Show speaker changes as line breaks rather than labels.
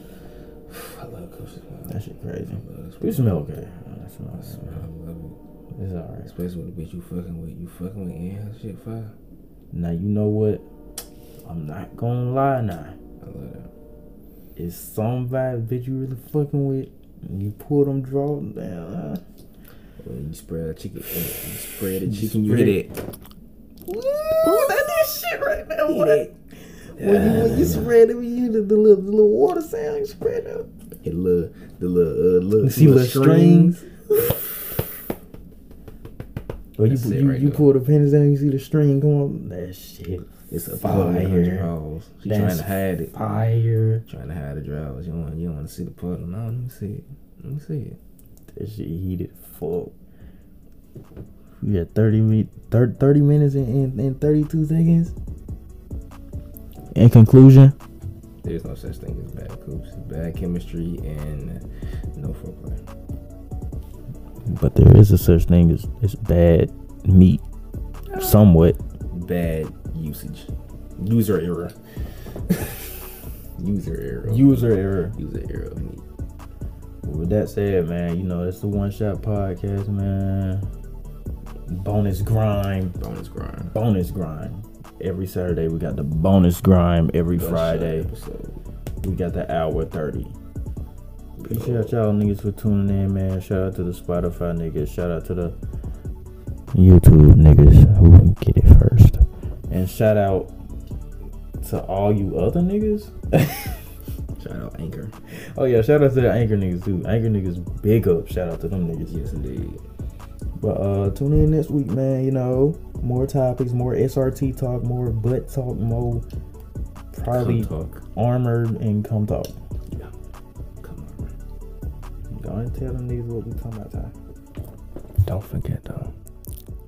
I love coochie. man.
That shit
I
crazy.
love this
You smell okay. That
I
smells.
swear, I love it.
It's alright.
Especially with the bitch you fucking with. You fucking with and her shit fire.
Now you know what? I'm not gonna lie now.
I love that.
It's some vibe bitch you really fucking with. You pull them draw down.
Well, you spread a chicken, you spread a
You
chicken, you
spread
hit it.
Ooh, that is shit right now.
Hit
What?
it.
When you, when you spread it, you the, the little the little water sound you spread up.
Hit the little, the little, uh, little,
You see little strings. Well, you
That's it
you,
right
you
there.
pull the pins down, you see the string come on. That shit
It's a part of her
Fire.
drawers. She
That's
trying to hide it.
fire.
Trying to hide the drawers. You don't want, you don't want to see the puddle. No, let me see it. Let me see it.
That shit heated fuck. You got 30, mi- thir- 30 minutes and, and, and 32 seconds. In conclusion,
There's no such thing as bad coops. Bad chemistry and no foreplay.
but there is a such thing as, as bad meat. Somewhat.
Bad usage. User error. User error.
User error.
User error of meat.
With that said, man, you know, that's the one shot podcast, man. Bonus grind.
Bonus grind.
bonus grind. Every Saturday we got the bonus grind. Every Friday
Episode.
we got the hour thirty. Appreciate
Yo.
y'all niggas for tuning in, man. Shout out to the Spotify niggas. Shout out to the YouTube niggas who get it first. And shout out to all you other niggas.
Shout out Anchor.
Oh yeah, shout out to the anchor niggas too. Anchor niggas, big up. Shout out to them niggas.
Yes, indeed.
But uh tune in next week, man. You know, more topics, more SRT talk, more butt talk, more probably
Come talk.
armored and come talk.
Yeah. Come on.
Go ahead and tell them niggas what we talking about, Ty.
Don't forget though.